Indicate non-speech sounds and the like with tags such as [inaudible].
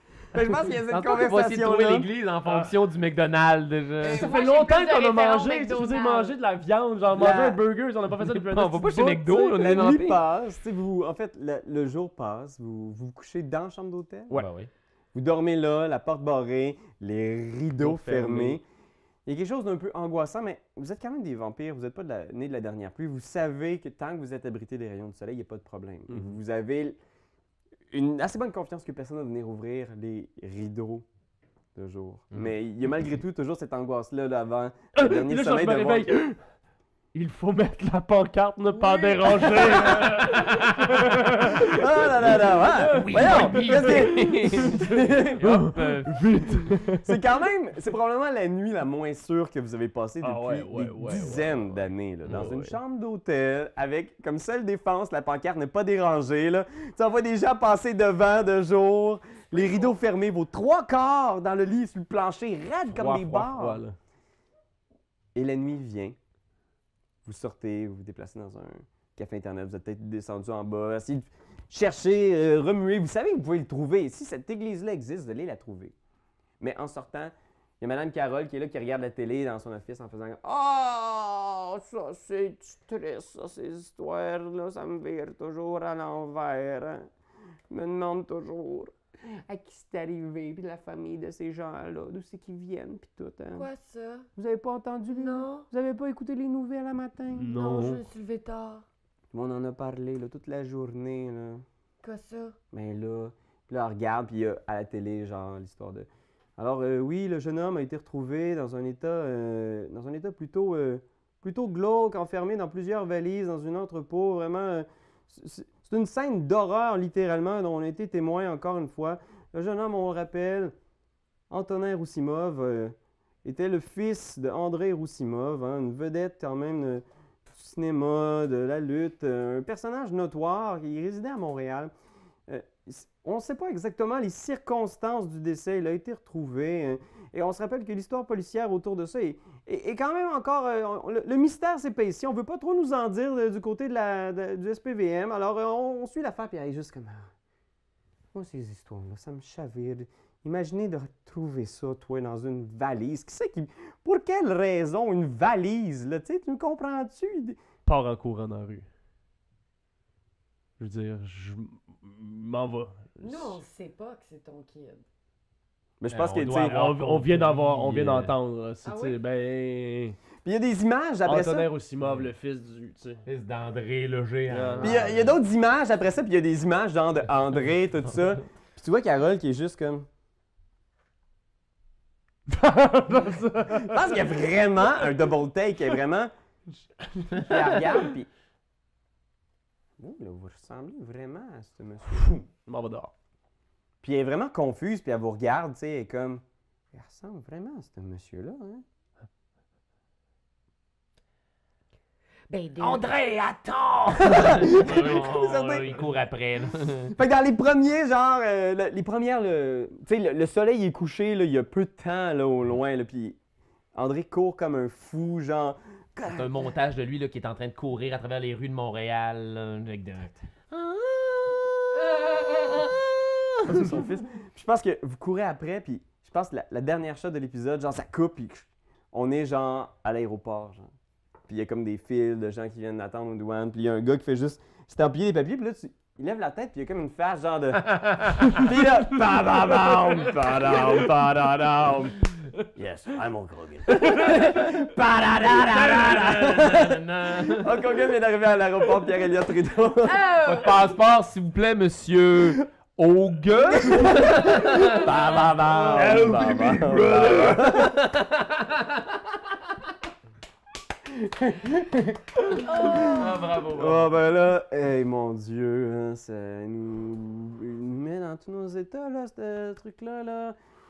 Ben, je pense qu'il y a cette Tantôt, on va essayer de trouver conversation-là. l'église en fonction du McDonald's. je- Ça Moi, fait j'ai longtemps plus de qu'on a référence mangé, tu sais, McDonald's. manger de la viande, genre La- manger un burger, on n'a pas fait ça depuis un On an. va c'est pas chez bon, McDo, tu sais. là, on est La en nuit paix. passe, tu sais, vous, en fait, le, le jour passe, vous, vous vous couchez dans la chambre d'hôtel, Ouais. Bah oui. vous dormez là, la porte barrée, les rideaux Rideaux fermés. fermés. Il y a quelque chose d'un peu angoissant, mais vous êtes quand même des vampires, vous n'êtes pas de la- nés de la dernière pluie, vous savez que tant que vous êtes abrités des rayons du soleil, il n'y a pas de problème. Mhm. Vous avez une assez bonne confiance que personne ne va venir ouvrir les rideaux de jour. Mhm. Mais il y a malgré tout toujours cette angoisse-là là, avant [laughs] Ah, le puis dernier là, genre, je sommeil me de voir- réveille. [gasps] Il faut mettre la pancarte, ne pas Oui. déranger. Ah là là là, ouais. Voyons, [laughs] qu'est-ce que- Hop, euh, Vite. C'est quand même, c'est probablement la nuit la moins sûre que vous avez passée depuis Ah ouais, ouais, des ouais, dizaines d'années. là, dans Ouais, une ouais. chambre d'hôtel, avec comme seule défense la pancarte n'est pas dérangée. Là. Tu en vois des gens passer devant de jour, les rideaux fermés, vos trois quarts dans le lit, sur le plancher, raides comme Froid, des froid, barres. froid, là. Et la nuit vient. Vous sortez, vous vous déplacez dans un café internet, vous êtes peut-être descendu en bas, essayez de chercher, euh, remuer. Vous savez que vous pouvez le trouver. Si cette église-là existe, vous allez la trouver. Mais en sortant, il y a Madame Carole qui est là, qui regarde la télé dans son office en faisant Ah, ça c'est triste, ça, ces histoires-là, ça me vire toujours à l'envers. hein. Je me demande toujours à qui c'est arrivé, puis la famille de ces gens-là, d'où c'est qu'ils viennent, puis tout. hein. ça? Vous avez pas entendu les Non. vous avez pas écouté les nouvelles à matin? Non. suis levé tard. On en a parlé là, toute la journée. Là. Quoi ça? Mais ben là, puis là, on regarde, puis euh, à la télé, genre, l'histoire de. Alors, euh, oui, le jeune homme a été retrouvé dans un état, euh, dans un état plutôt, euh, plutôt glauque, enfermé dans plusieurs valises, dans une entrepôt. Vraiment, euh, c- c- c'est une scène d'horreur, littéralement, dont on a été témoin encore une fois. Le jeune homme, on le rappelle, Antonin Roussimov, euh, était le fils de André Roussimov, hein, une vedette quand même euh, du cinéma, de la lutte, euh, un personnage notoire qui résidait à Montréal. Euh, s- on ne sait pas exactement les circonstances du décès. Il a été retrouvé. euh, et on se rappelle que l'histoire policière autour de ça est, est- est quand même encore. euh, on- le, le mystère s'est ici. On ne veut pas trop nous en dire euh, du côté de la, de- du SPVM. Alors, euh, on, on suit l'affaire, puis elle est juste comme. ah, Moi, ces histoires-là, ça me chavire. Imaginez de retrouver ça, toi, dans une valise. Qui c'est qui. Pour quelle raison une valise, là? Tu sais, tu me comprends-tu? Part en courant dans la rue. Je veux dire, je m- m'en vais. Non, on sait pas que c'est ton kid. Mais je Euh, pense on que, tu doit sais, avoir- On, on vient d'avoir, on vient Euh, d'entendre. là, c'est, ah tu sais, oui? Ben, Puis il y a des images après ça. Antonin Roussimov, le fils du, tu sais. Fils d'André le géant. Puis il y a- il y a, d'autres images après ça, puis il y a des images genre de André, tout ça. Puis tu vois Carole qui est juste comme. Je pense qu'il y a vraiment un double take, qui est vraiment. Puis elle regarde, puis. Vous, là, vous ressemblez vraiment à ce monsieur. Je m'en vais dehors. Puis elle est vraiment confuse, puis elle vous regarde, tu sais, elle est comme. Il ressemble vraiment à ce monsieur-là, hein? Ben, des- André, attends il court après. là. Fait que dans les premiers, genre, euh, le- les premières, le, tu sais, le, le soleil est couché, là, il y a peu de temps, là, au loin, là, puis André court comme un fou, genre, [laughs] C'est un montage de lui là, qui est en train de courir à travers les rues de Montréal. là, avec [laughs] de- Euh, comme ça, son fils. Puis je pense que vous courez après, puis je pense que la, la dernière shot de l'épisode, genre, ça coupe, puis on est, genre, à l'aéroport, genre. Puis il y a comme des fils de gens qui viennent attendre aux douanes, puis il y a un gars qui fait juste estampiller des papiers, puis là, tu- il lève la tête, puis il y a comme une face, genre, de... [laughs] puis là, pa pa pam pa dam pa da dam. Yes, I'm Hulk Hogan. Ah, Hulk Hogan vient d'arriver à l'aéroport Pierre Elliott Trudeau. Oh! Passeport, s'il vous plaît, monsieur Hogan. Bam, bam, bam, bam, bam, bravo. bam. Oh ben là, hey mon Dieu, hein, ça nous, nous met met dans tous nos états, là, ce truc-là, là.